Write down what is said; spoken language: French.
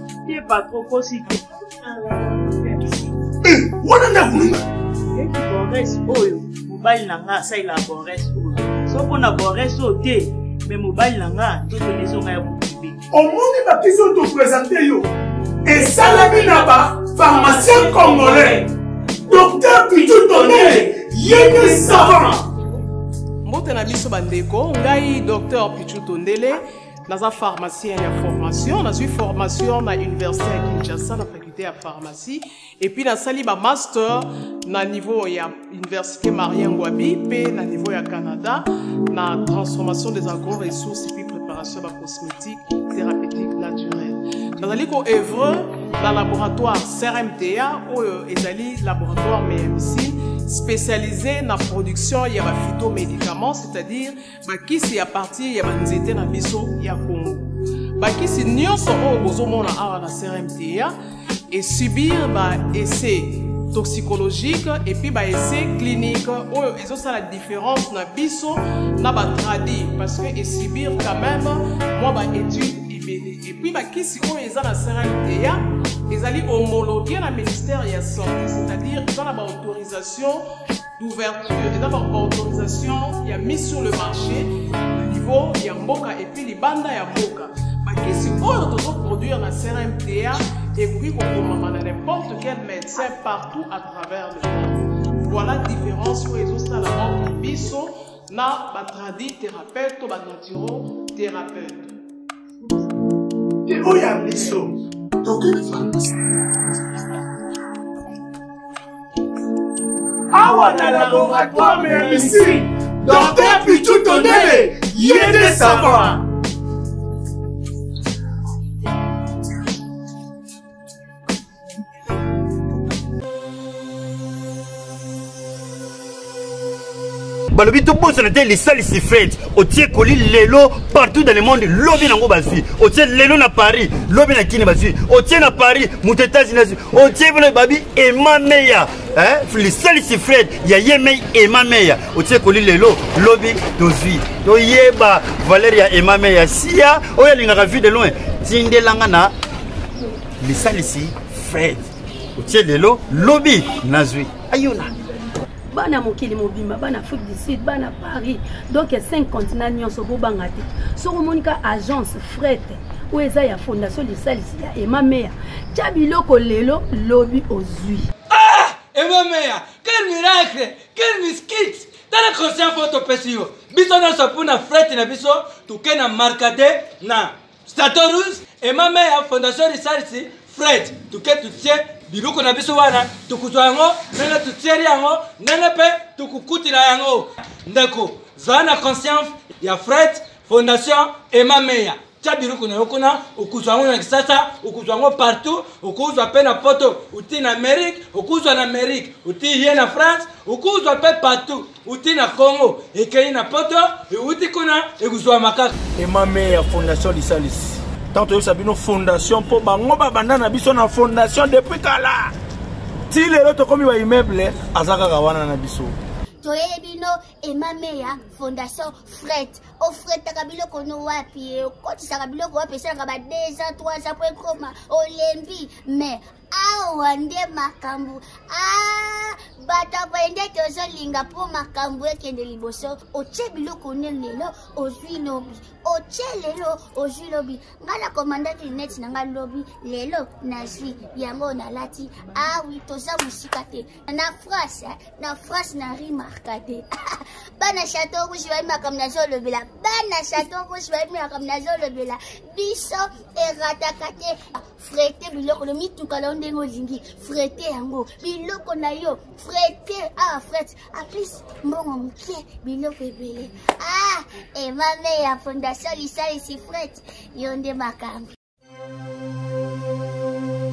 Eh, wana nde bores oyo mobali na nga asalela bores oyo. So mpo na bores oyo te me mobali na nga nzoto nezonga ya bokibe omoni bakisi oyo topresente yo. Esalami na bapharmacien congolais. Docteur pitu tonele yene savant mbote na biso bandeko. Ngai dr pichu tondele. Naza pharmacien ya formation. Nazwi formation na université ya kinshasa na faculté ya pharmacie. Epuis nasali bamaster na niveau ya université marien ngwabi mpe na niveau ya canada na transformation des agro-ressources epuis préparation ya bacosmétique thérapeutique naturelle. Nazali koevre na laboratoire crmta oyo ezali laboratoire meyamisine spécialisé na production ya baphytomédicaments c'est-à-dire bakisi ya partir ya banzete na biso ya congo. Bakisi nyonso oyo bozomona awa na crmta esubir baessai toxicologique epuis baessai clinique. Oyo ezosala différence na biso na batradi parce que esubir quand même mwa baétude ebele epuis bakisi oyo eza na crmta ezali homologué na ministère ya santé c'est-à-dire eza na baautorisation d'ouverture eza baautorisation ya mise sur le marché na niveau ya mboka epuis libanda ya mboka. Bakisi oyo tozoproduire na crmta ekoki kokomama na n'importe quel médecin partout à travers le monde. Voilà différence oyo ezosala entre biso na batradi thérapeute to banaturo thérapeute. Oyo ya biso tokende pharmacie awa na laboratoire ya misiri docteur pichu tondele yede savant balobi tobosana te lisalisi fete. Otie koli lelo partout dans le monde. Lobi nango bazwi. Otie lelo na paris. Lobi na kini bazwi. Otie na paris moto états-unis azwi otie bino babi ema meya. Lisalisi fred ya ye mei ema meya. Otie koli lelo lobi tozwi. Toyeba valeur ya ema meya. Sia oyo alingaka vie de loin. Tindelanga na lisalisi fred otie lelo lobi nazwi. Ayona bana mokili mobimba bana afrique du sud bana paris. Donc 5 continent nyonso bobanga te. Soki omonika agence frete oyo eza ya fondation lisalisi ya emameya tya biloko lelo lobi ozwi. Emameya quel miracle quel miskit tala conscient fo topesi yo. Biso nyonso mpuna frete na biso toke na markade na stato rouge emameya fondation lisalisi fred toke tutie biloko na biso wana tokozwa yango ndenge tutieli yango ndenge mpe tokukutila yango. Ndeko zala na conscience ya fred fondation emameya tia biloko na yo kuna okuzwa yango na kisasa okuzwa yango partout okuzwa mpe na poto uti na amérique okuzwa na amérique uti ye na france okuzwa mpe partout uti na congo ekei na poto euti kuna ekozwa makaka emame ya fondation lisalisi ntango toyebisa bino fondation mpo bango babanda na biso na fondation depuis kala ti lelo tokómi baimmeuble aza kaka wana na biso. Toyebi no emameya fondation fret ofretaka biloko no wapi? Okotisaka biloko wapi? Esalaka ba 2 ans 3 ans po ekoma. Olembi mais awa nde makambo. Bato boye nde tozolinga mpo makambo ekende liboso. Otie biloko ne lelo ozwi lobi. Otie lelo ozwi lobi. Ngai na komandaki neti na ngai lobi lelo nazwi. Yango nalati awi toza mosika te. Na france na france na rimarka te bana chateau rouge bayi makambo nazolobela. Bana chateau rouge bayi makambo nazolobela. Biso erataka te. Frete biloko no mituka yo ndenge olingi frete yango. Biloko na yo. Frete. Awa frete. Aplis mbongo moke biloko ebele. Ah emame ya fondation lisalisi frete. Yo nde makambo.